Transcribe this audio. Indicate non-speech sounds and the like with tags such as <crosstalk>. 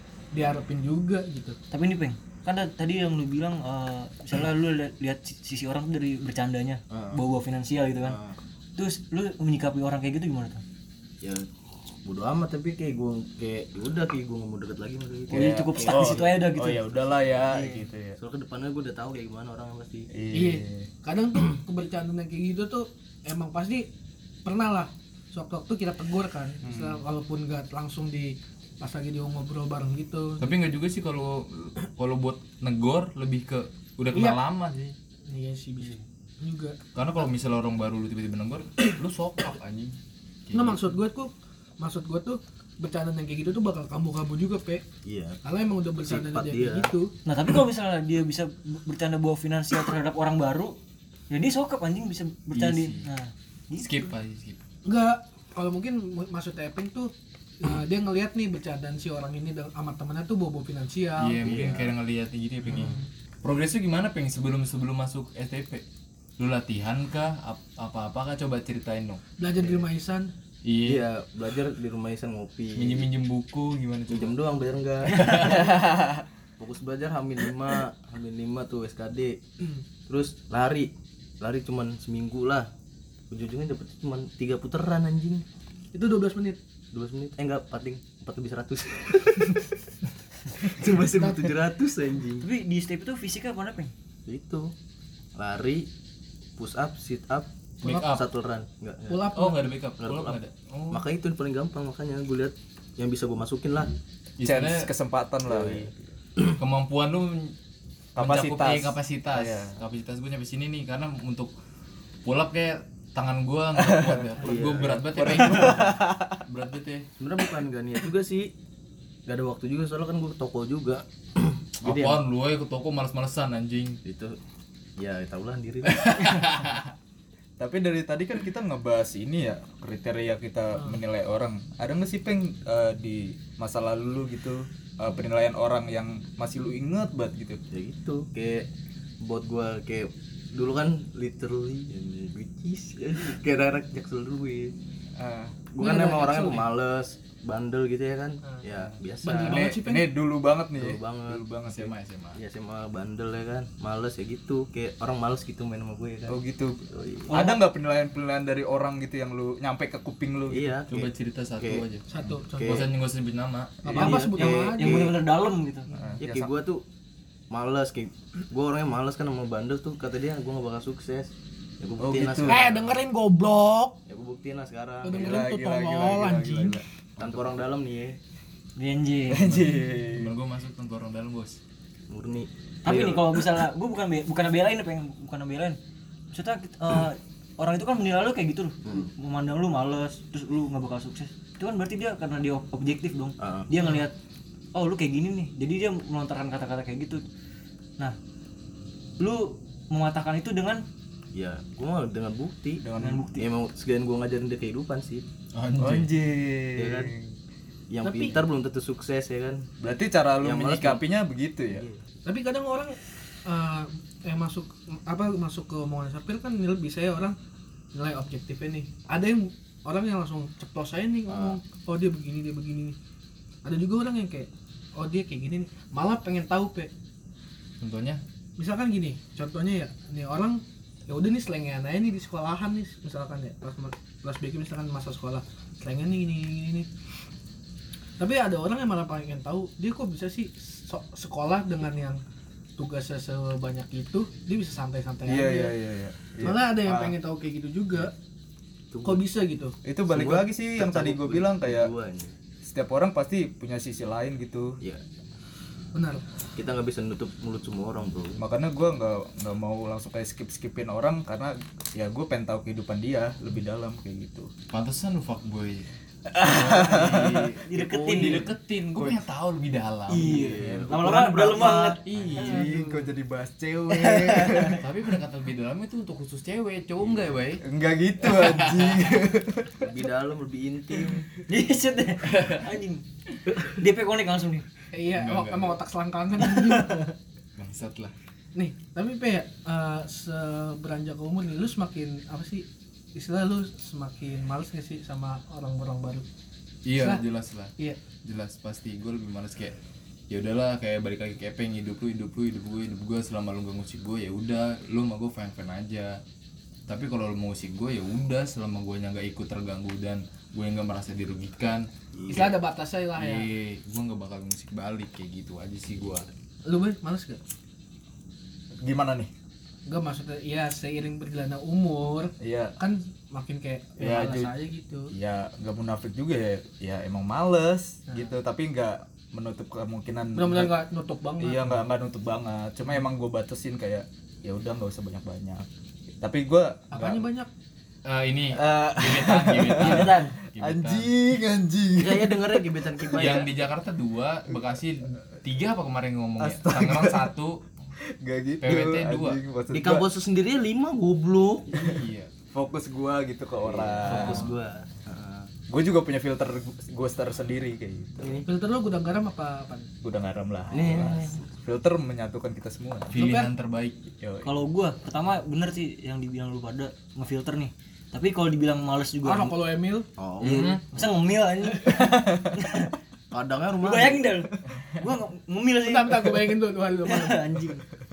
diharapin juga gitu. Tapi ini Peng, kan da- tadi yang lu bilang eh, misalnya lu li- lihat si- sisi orang tuh dari bercandanya, bawa-bawa finansial gitu kan. Terus lu menyikapi orang kayak gitu gimana tuh? Ya bodo amat tapi kayak gue kayak ya udah kayak gue mau deket lagi sama gitu. Oh, jadi cukup stuck di situ aja udah gitu. oh ya udahlah ya gitu ya Soalnya ke depannya gue udah tahu kayak gimana orangnya pasti. Iya. Kadang tuh <clears throat> kebercandaan yang kayak gitu tuh emang pasti pernah lah sewaktu-waktu kita tegur kan. Misal walaupun gak langsung di pas lagi dia ngobrol bareng gitu. tapi nggak juga sih kalau kalau buat negor lebih ke udah kenal lama sih Iya sih bisa juga. karena kalau misalnya orang baru lu tiba-tiba negor <clears throat> lu sokap anjing Nah maksud gue tuh maksud gue tuh bercandaan yang kayak gitu tuh bakal kamu-kamu juga, Pe. Iya. Kalau emang udah bercanda Sifat kayak dia. gitu. Nah, tapi kalau misalnya dia bisa b- bercanda bawa finansial terhadap orang baru, ya dia sokap anjing bisa bercanda. Nah, gitu. skip aja skip Enggak, kalau mungkin mu- maksud tapping tuh eh, dia ngelihat nih bercandaan si orang ini dan sama temennya tuh bobo finansial. iya mungkin kayak ngeliat gitu ya pengen progresnya gimana peng sebelum sebelum masuk STP lu latihan kah Ap- apa-apa kah coba ceritain dong Belajar di rumah Ihsan. iya Iya, belajar di rumah Isan ngopi. minjem minjem buku gimana coba Minjem doang belajar enggak. <laughs> Fokus belajar hamin 5, hamin 5 tuh SKD. Terus lari. Lari cuman seminggu lah. Ujung-ujungnya dapet cuman 3 puteran anjing. Itu 12 menit. 12 menit. Eh enggak, paling 4 lebih 100. <laughs> Cuma 1700 anjing. Tapi di step itu fisika apa apa? Itu. Lari, push up, sit up, Make up. satu run. Enggak. enggak. Pull up. oh nggak ada backup Nggak pull ada up pull nggak ada oh Makanya itu paling gampang makanya gue lihat yang bisa gue masukin lah. chance istilahnya kesempatan lah <clears throat> kemampuan lu men- Kapasitas. mencakup- iya, kapasitas Iya. kapasitas gue nyampe sini nih karena untuk pull up kayak tangan gue nggak kuat ya perut gue berat banget ya kayaknya. berat banget ya Sebenarnya bukan gak niat juga sih. Gak ada waktu juga soalnya kan gue ke toko juga. <clears throat> Jadi ya, apaan lu aja ke toko males-malesan anjing itu ya tau lah diri. tapi dari tadi kan kita ngebahas ini ya kriteria Hmm. kita menilai orang ada nggak sih peng eh, di masa lalu lu gitu eh, penilaian orang yang masih lu inget banget gitu ya gitu kayak buat gue kayak dulu kan literally ini, which is ya, kayak anak jaksel dulu ya. Ah, Gue kan emang orangnya males, bandel gitu ya kan. Ya biasa. ini, ini dulu banget nih Dulu banget. dulu banget ya SMA SMA Ya sama bandel ya kan, males ya gitu, kayak orang males gitu main sama gue ya kan. oh gitu Oh, iya. ada nggak penilaian penilaian dari orang gitu yang lu nyampe ke kuping lu gitu? Iya, coba kayak- cerita satu Oke. aja Satu. contoh. gak usah gak usah sebut nama Gak apa-apa sebut nama aja. Yang benar-benar dalam gitu. ya kayak gue tuh males kayak gue orangnya males kan sama bandel tuh kata dia gue gak bakal sukses ya gue buktiin lah Eh sekarang dengerin goblok. ya gue buktiin lah sekarang Dengerin tuh tolol anjing. tanpa orang dalam nih ya Genji. Anjir. Temen gue masuk tenggorong dalam bos murni Tapi nih kalau misalnya gue bukan be- bukan belain pengen bukan belain. Maksudnya eh, orang itu kan menilai lu kayak gitu loh. Memandang lu males, terus lu nggak bakal sukses. Itu kan berarti dia karena dia ob- objektif dong. Ah. Dia ngelihat oh lu kayak gini nih. Jadi dia melontarkan kata-kata kayak gitu. Nah, lu mematahkan itu dengan ya gua mah dengan bukti Ya, dengan bukti. emang sekalian gua ngajarin dia kehidupan sih Anjir ya kan Anjir. yang pintar belum tentu sukses ya kan Berarti cara lu Yang malas menyikapinya begitu ya? tapi kadang orang eh, yang masuk apa masuk ke omongan sopir kan nilai bisa ya orang nilai objektifnya nih ada yang orang yang langsung ceplos aja nih ngomong oh dia begini dia begini nih ada juga orang yang kayak oh dia kayak gini nih malah pengen tahu pe Contohnya misalkan gini contohnya ya nih orang ya udah nih selengean aja nih di sekolahan nih misalkan ya kelas kelas BK misalkan masa sekolah selengean nih gini gini, gini. tapi ada orang yang malah pengen tahu dia kok bisa sih so- sekolah dengan yang tugasnya sebanyak itu dia bisa santai-santai Iya aja iya iya. iya. Iya. malah ada yang Ah. pengen tahu kayak gitu juga Iya. kok bisa gitu Itu balik Semua lagi sih yang tadi gue tercakup bilang kayak dua ini. setiap orang pasti punya sisi lain gitu. ya benar kita nggak bisa nutup mulut semua orang bro Makanya gue nggak nggak mau langsung kayak skip skipin orang karena ya gue pengen tahu kehidupan dia lebih dalam kayak gitu. Pantesan lu fuckboy Dideketin, Dideketin Gue pengen tahu lebih dalam Iya. Lama-lama dalam banget. Iya. Ih, kok jadi bahas cewek? Tapi pendekatan lebih dalam itu untuk khusus cewek Cowok enggak ya bay? Enggak gitu anjing. lebih dalam lebih intim <laughs> Iya, shit deh. Anjing. DP connect langsung nih. Eh, iya emang, emang otak selangkangan <laughs> Bangsat lah nih tapi pe eh, seberanjak ke umur nih lu semakin apa sih istilah lu semakin males gak sih sama orang-orang baru Iya Lah. jelas lah iya jelas pasti gue lebih males kayak ya udahlah kayak balik lagi ke Epeng hidup lu hidup lu hidup gue hidup gue selama lu gak ngusik gue ya udah lu sama gue fan fan aja tapi kalau lu mau ngusik gue ya udah selama gue nggak ikut terganggu dan gue nggak merasa dirugikan istilah ada batasnya Iya. lah ya eh gue nggak bakal ngusik balik kayak gitu aja sih gue lu Ben, males gak? <laughs> Gimana nih? Gak maksudnya ya seiring berjalannya umur Iya. kan makin kayak Ya, ya, malas ju- aja gitu Ya nggak munafik juga ya. Ya emang males Ya. gitu tapi nggak menutup kemungkinan benar-benar gak nutup banget Iya nggak nggak nutup banget. Cuma emang gue batasin kayak ya udah nggak usah banyak banyak. Tapi gue apanya banyak ini Eh, gebetan gebetan Gebetan. gebetan anjing anjing. <laughs> ya ya dengernya gebetan kita ya yang di Jakarta dua Bekasi tiga apa kemarin ngomongnya Tangerang satu Gak gitu. PWT dua. anjing. Maksud di gua, kampus sendiri lima goblok iya fokus gue gitu ke orang. Iya, fokus gua Heeh. Gue juga punya filter gue sendiri kayak gitu. ini filter lu gudang garam apa apa Gue udah ngaram lah. Nih, nih, jelas. Filter menyatukan kita semua. pilihan terbaik Yo, Kalau gua pertama bener sih yang dibilang lu pada ngefilter nih. Tapi kalau dibilang males juga orang Ah, kalau Emil oh Iya. Masa ngemil aja. kadangnya Lu rumah bayangin dah lu. Gua nge- ngemil sih. bentar bentar gue bayangin tuh dua hari dua <laughs> malam anjing.